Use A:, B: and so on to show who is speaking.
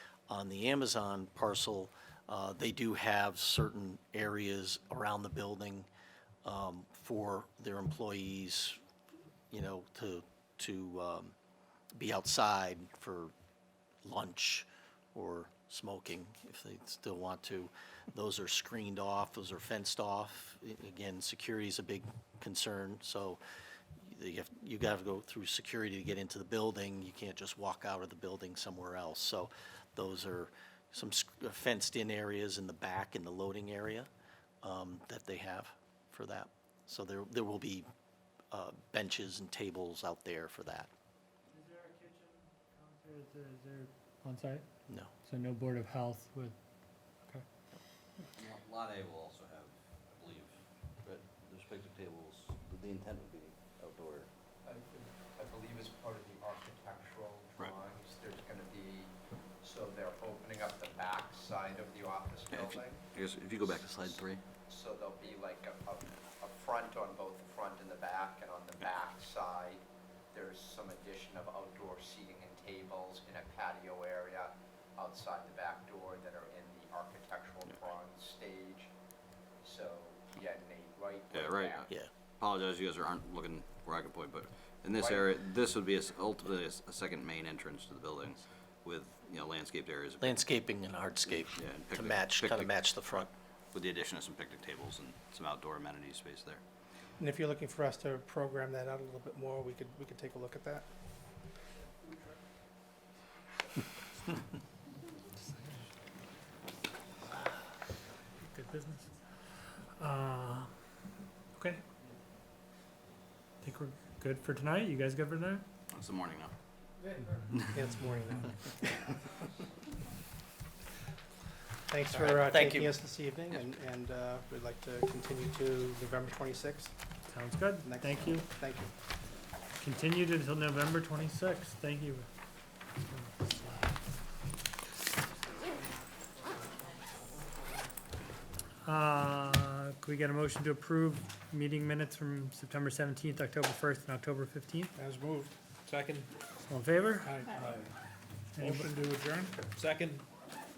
A: On the Amazon parcel, uh, they do have certain areas around the building um, for their employees, you know, to, to um, be outside for lunch or smoking if they still want to. Those are screened off, those are fenced off. A- Again, security is a big concern, so you have, you gotta go through security to get into the building. You can't just walk out of the building somewhere else. So those are some sc- uh, fenced-in areas in the back in the loading area um, that they have for that. So there, there will be uh, benches and tables out there for that.
B: Is there a kitchen? Is there, is there? On site,
A: No.
B: so no Board of Health with, okay.
C: Lot A will also have, I believe, but the respective tables, the intent would be outdoor.
D: I I believe as part of the architectural drawings, there's gonna be, so they're opening up the back side of the office building.
C: I guess if you go back to slide three.
D: So there'll be like a, a, a front on both the front and the back, and on the back side, there's some addition of outdoor seating and tables in a patio area outside the back door that are in the architectural drawing stage. So, yeah, Nate, right?
C: Yeah,
D: we're
C: right.
D: back.
A: Yeah.
C: Apologize, you guys aren't looking where I could point, but in this
D: Right.
C: area, this would be a s- ultimately a s- a second main entrance to the building with, you know, landscaped areas
A: Landscaping and hardscape
C: Yeah, and
A: to
C: picnic-
A: match, kind of
C: picnic.
A: match the front.
C: with the addition of some picnic tables and some outdoor amenity space there.
E: And if you're looking for us to program that out a little bit more, we could, we could take a look at that.
B: Good business. Uh, okay. Think we're good for tonight? You guys good for tonight?
C: It's the morning now.
E: Yeah, it's morning now. Thanks for uh,
A: right, thank
E: taking
A: you.
E: us this evening,
C: Yes.
E: and, and uh, we'd like to continue to November 26th.
B: Sounds good.
E: Next
B: Thank you.
E: Thank you.
B: Continued until November twenty-sixth. Thank you. Uh, could we get a motion to approve meeting minutes from September seventeenth, October first, and October fifteenth?
E: As moved. Second.
B: All in favor? Anybody-
E: to adjourn? Second.